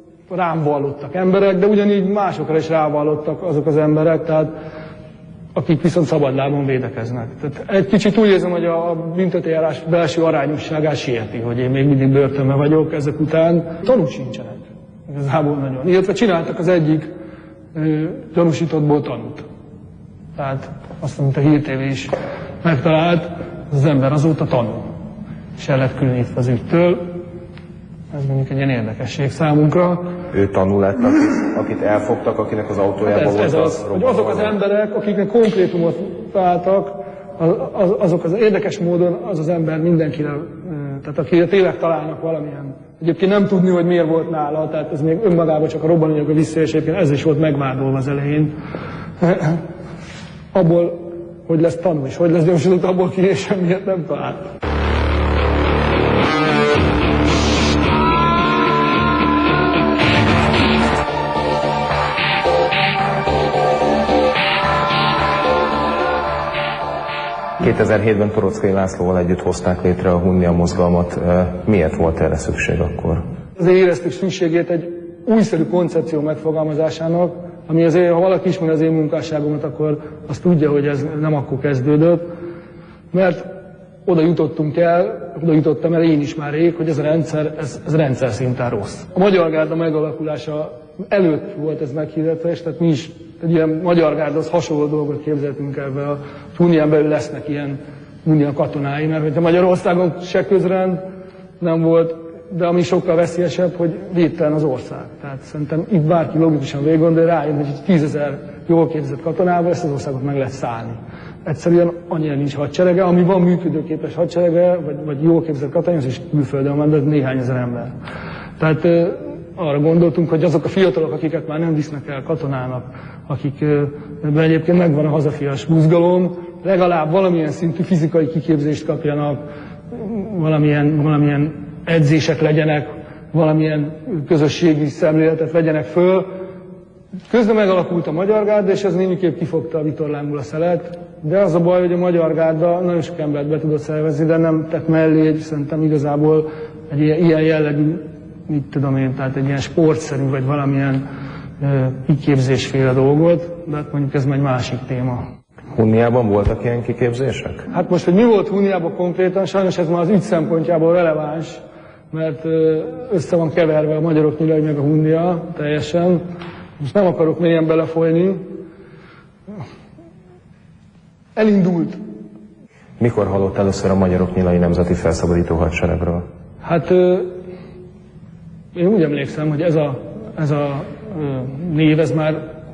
rám vallottak emberek, de ugyanígy másokra is rávallottak azok az emberek, tehát akik viszont szabadlábon védekeznek. Tehát egy kicsit úgy érzem, hogy a büntetőjárás belső arányosságát sieti, hogy én még mindig börtönben vagyok ezek után. Tanúk sincsenek. Igazából nagyon. Illetve csináltak az egyik ö, gyanúsítottból tanút. Tehát azt, amit a Hír TV is megtalált, az ember azóta tanul. És el lett különítve az ügytől. Ez mondjuk egy ilyen érdekesség számunkra. Ő tanul lett, akit, akit elfogtak, akinek az autójában Ez, volt ez az, hogy azok az emberek, akiknek konkrétumot találtak, az, az, azok az érdekes módon az az ember mindenkire, tehát akire tényleg találnak valamilyen. Egyébként nem tudni, hogy miért volt nála, tehát ez még önmagában csak a robbanóanyag a visszaélés, ez is volt megvádolva az elején. Abból, hogy lesz tanú, és hogy lesz gyanúsított, abból ki és semmiért nem talált. 2007-ben Torockai Lászlóval együtt hozták létre a Hunnia mozgalmat. Miért volt erre szükség akkor? Azért éreztük szükségét egy újszerű koncepció megfogalmazásának, ami azért, ha valaki ismeri az én munkásságomat, akkor azt tudja, hogy ez nem akkor kezdődött, mert oda jutottunk el, oda jutottam el én is már rég, hogy ez a rendszer, ez, ez rendszer szinten rossz. A Magyar Gárda megalakulása előtt volt ez meghirdetve, és tehát mi is egy ilyen Magyar Gárdahoz hasonló dolgot képzeltünk ebbe a Unión belül lesznek ilyen unió katonái, mert hogyha Magyarországon se közrend nem volt, de ami sokkal veszélyesebb, hogy védtelen az ország. Tehát szerintem itt bárki logikusan végig gondol, rájön, hogy tízezer jól képzett katonával ezt az országot meg lehet szállni. Egyszerűen annyira nincs hadserege, ami van működőképes hadserege, vagy, vagy jól képzett katonai, az is külföldön van, de néhány ezer ember. Tehát arra gondoltunk, hogy azok a fiatalok, akiket már nem visznek el katonának, akik ö, ebben egyébként megvan a hazafias mozgalom, legalább valamilyen szintű fizikai kiképzést kapjanak, valamilyen, valamilyen edzések legyenek, valamilyen közösségi szemléletet vegyenek föl. Közben megalakult a Magyar Gárda, és ez némiképp kifogta a vitorlámból a szelet, de az a baj, hogy a Magyar Gárda nagyon sok embert be tudott szervezni, de nem tett mellé szerintem igazából egy ilyen, ilyen jellegű, mit tudom én, tehát egy ilyen sportszerű, vagy valamilyen kiképzésféle dolgot, de hát mondjuk ez már egy másik téma. Hunniában voltak ilyen kiképzések? Hát most, hogy mi volt Hunniában konkrétan, sajnos ez már az ügy szempontjából releváns, mert össze van keverve a magyarok nyilai meg a Hunnia teljesen. Most nem akarok mélyen belefolyni. Elindult. Mikor hallott először a Magyarok Nyilai Nemzeti Felszabadító Hadseregről? Hát én úgy emlékszem, hogy ez a, ez a név, ez már